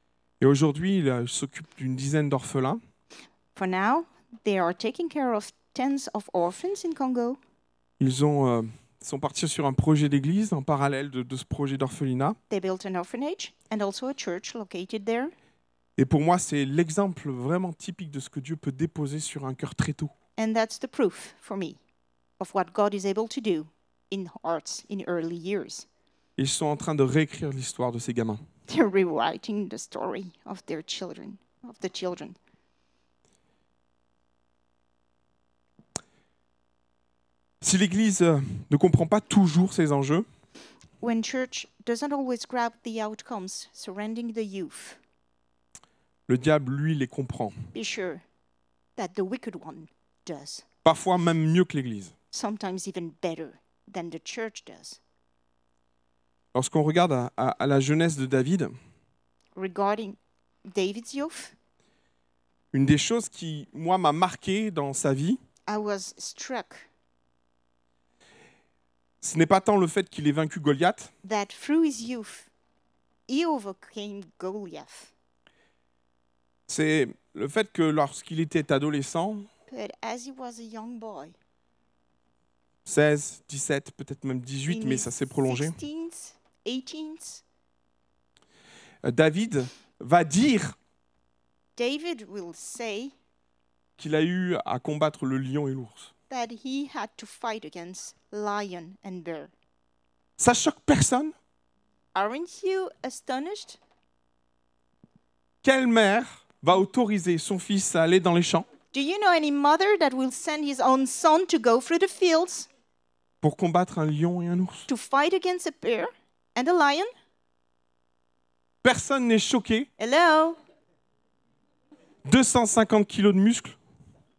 Et aujourd'hui, il euh, s'occupe d'une dizaine d'orphelins. For now, they are taking care of tens of orphans in Congo. Ils ont, euh, sont partis sur un projet d'église en parallèle de, de ce projet d'orphelinat. They built an orphanage and also a church located there. Et pour moi, c'est l'exemple vraiment typique de ce que Dieu peut déposer sur un cœur très tôt. And that's the proof for me of what God is able to do in hearts in early years. Ils sont en train de réécrire l'histoire de ces gamins. They're rewriting the story of their children, of the children. Si l'Église euh, ne comprend pas toujours ces enjeux, When church doesn't always grab the outcomes surrounding the youth, le diable, lui, les comprend. be sure that the wicked one does, Parfois même mieux que l'Église. sometimes even better than the church does. Lorsqu'on regarde à, à- à la jeunesse de David, Regarding David's youth, une des choses qui, moi, m'a marqué dans sa vie, I was struck ce n'est pas tant le fait qu'il ait vaincu Goliath, that through his youth, he overcame Goliath. c'est le fait que lorsqu'il était adolescent, But as he was a young boy, 16, 17, peut-être même 18, in mais his ça s'est prolongé, 16s, 18s, euh, David va dire David will say qu'il a eu à combattre le lion et l'ours. that he had to fight against lion and bear. Ça choque personne Aren't you astonished? Quelle mère va autoriser son fils à aller dans les champs Do you know any mother that will send his own son to go through the fields pour combattre un lion et un ours to fight against a bear and a lion? Personne n'est choqué. Hello? 250 kilos de muscles,